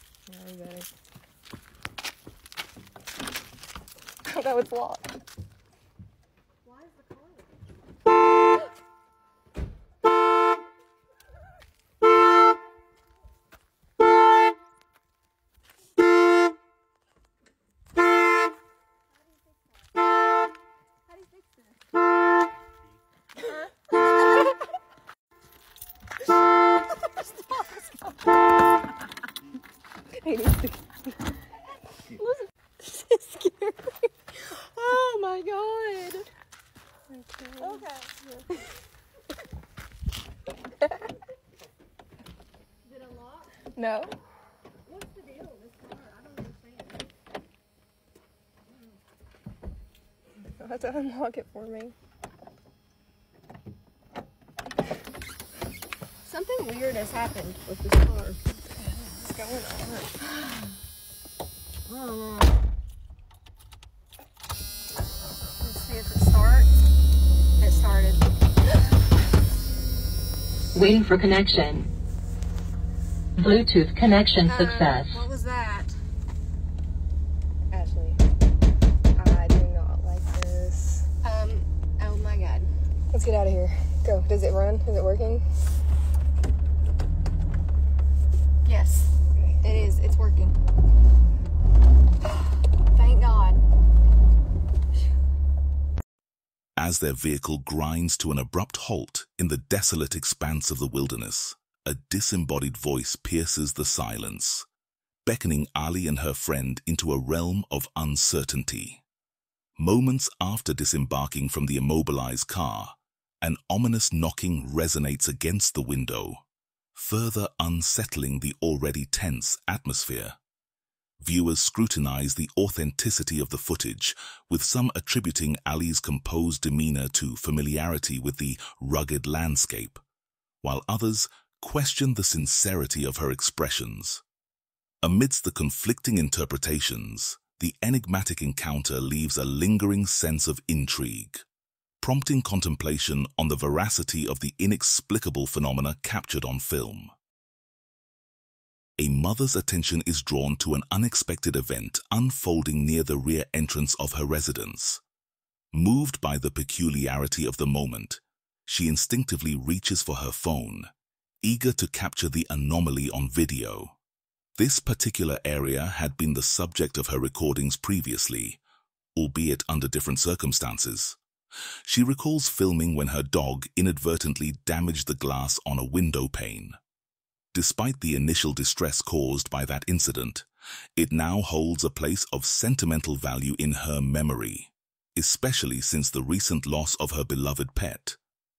Yeah, we better. Oh no, it's locked. No. What's the deal with this car? I don't understand. You'll have to unlock it for me. Something weird has happened with this car. What's going on? I don't know. Let's see if it starts. It started. Waiting for connection. Bluetooth connection Uh, success. What was that? Ashley, I do not like this. Um, oh my god. Let's get out of here. Go. Does it run? Is it working? Yes, it is. It's working. Thank God. As their vehicle grinds to an abrupt halt in the desolate expanse of the wilderness, a disembodied voice pierces the silence, beckoning Ali and her friend into a realm of uncertainty. Moments after disembarking from the immobilized car, an ominous knocking resonates against the window, further unsettling the already tense atmosphere. Viewers scrutinize the authenticity of the footage, with some attributing Ali's composed demeanor to familiarity with the rugged landscape, while others question the sincerity of her expressions. Amidst the conflicting interpretations, the enigmatic encounter leaves a lingering sense of intrigue, prompting contemplation on the veracity of the inexplicable phenomena captured on film. A mother's attention is drawn to an unexpected event unfolding near the rear entrance of her residence. Moved by the peculiarity of the moment, she instinctively reaches for her phone, eager to capture the anomaly on video. This particular area had been the subject of her recordings previously, albeit under different circumstances. She recalls filming when her dog inadvertently damaged the glass on a window pane. Despite the initial distress caused by that incident, it now holds a place of sentimental value in her memory, especially since the recent loss of her beloved pet.